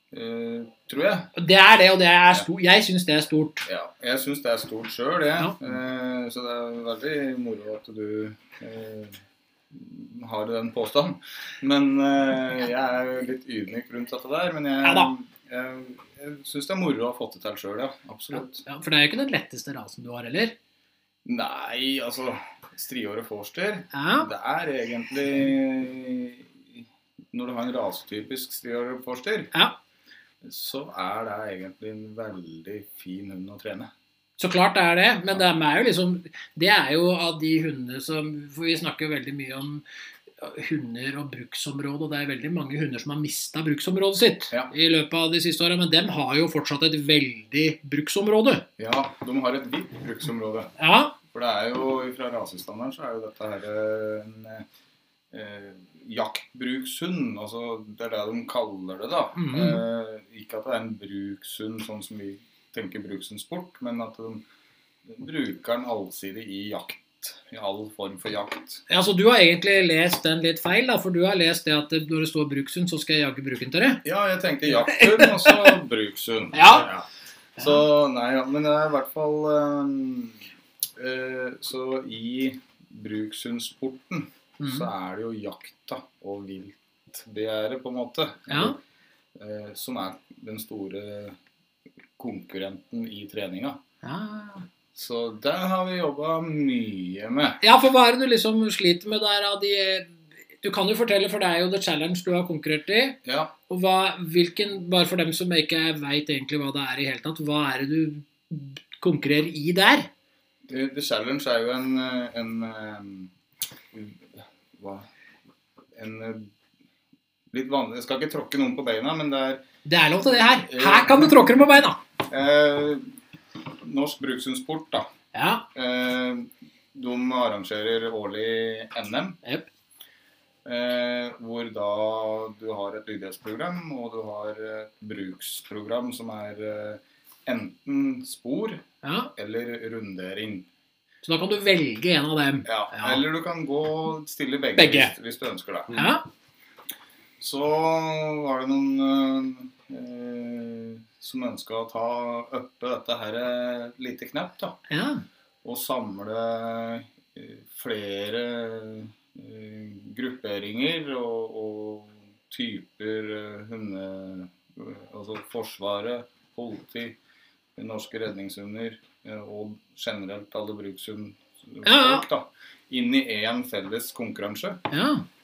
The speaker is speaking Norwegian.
eh, tror jeg. Det er det, og det er sto- jeg syns det er stort. Ja, jeg syns det er stort sjøl, jeg. Ja. Eh, så det er veldig moro at du eh, har den påstanden. Men eh, jeg er jo litt ydmyk rundt dette der. Men jeg, Ja da. jeg, jeg syns det er moro å ha fått det til sjøl, ja. Absolutt. Ja, for det er jo ikke den letteste rasen du har heller. Nei, altså Strihåret forster. Ja. Det er egentlig Når du har en rasetypisk striorforster, Ja. så er det egentlig en veldig fin hund å trene. Så klart det er det, men det er jo liksom Det er jo av de hundene som For vi snakker jo veldig mye om hunder og bruksområde, og det er veldig mange hunder som har mista bruksområdet sitt Ja. i løpet av de siste åra, men dem har jo fortsatt et veldig bruksområde. Ja, de har et vidt bruksområde. Ja, For det er jo fra rasestandarden så er jo dette her eh, en eh, jaktbrukshund. Altså, det er det de kaller det, da. Mhm. eh, ikke at det er en brukshund sånn som vi tenker brukshundsport, men at de bruker den allsidig i jakt. I all form for jakt. ja, så altså, du har egentlig lest den litt feil, da, for du har lest det at når det står brukshund, så skal jeg jagge bruken til det. Ja, jeg tenkte jakthund, og så brukshund. Ja. Så nei, ja, men det er i hvert fall ehm, eh, Så i brukshundsporten Mhm. så er det jo jakta og viltbegjæret, på en måte, Ja. eh, som er den store konkurrenten i treninga. Ja. Så det har vi jobba mye med. ja, for hva er det du liksom sliter med der av de Du kan jo fortelle, for det er jo The Challenge du har konkurrert i. Ja, Og hva, hvilken, bare for dem som ikke veit egentlig hva det er i hele tatt, hva er det du konkurrerer i der? The The Challenge er jo en, eh, en eh, Hva En eh, litt vanlig Jeg skal ikke tråkke noen på beina, men det er Det er lov til det her. Her kan du tråkke dem på beina! eh, norsk brukshundsport, da. Ja, Eh, de arrangerer årlig NM. jep. Eh, hvor da du har et lydighetsprogram og du har et bruksprogram som er eh, enten spor ja. eller rundering. Så da kan du velge en av dem. Ja. Ja. Eller du kan gå og stille begge, Begge. Hvis, hvis du ønsker det. Ja, Så var det noen eh, eh, som ønska å ta oppe dette her et lite knepp, da. Ja. Og samle eh, flere eh, grupperinger og, og typer eh, hunde... Altså Forsvaret, politi, norske redningshunder eh, og generelt alle brukshundfolk, Ja, ja. da. Inn i én felles konkurranse. ja.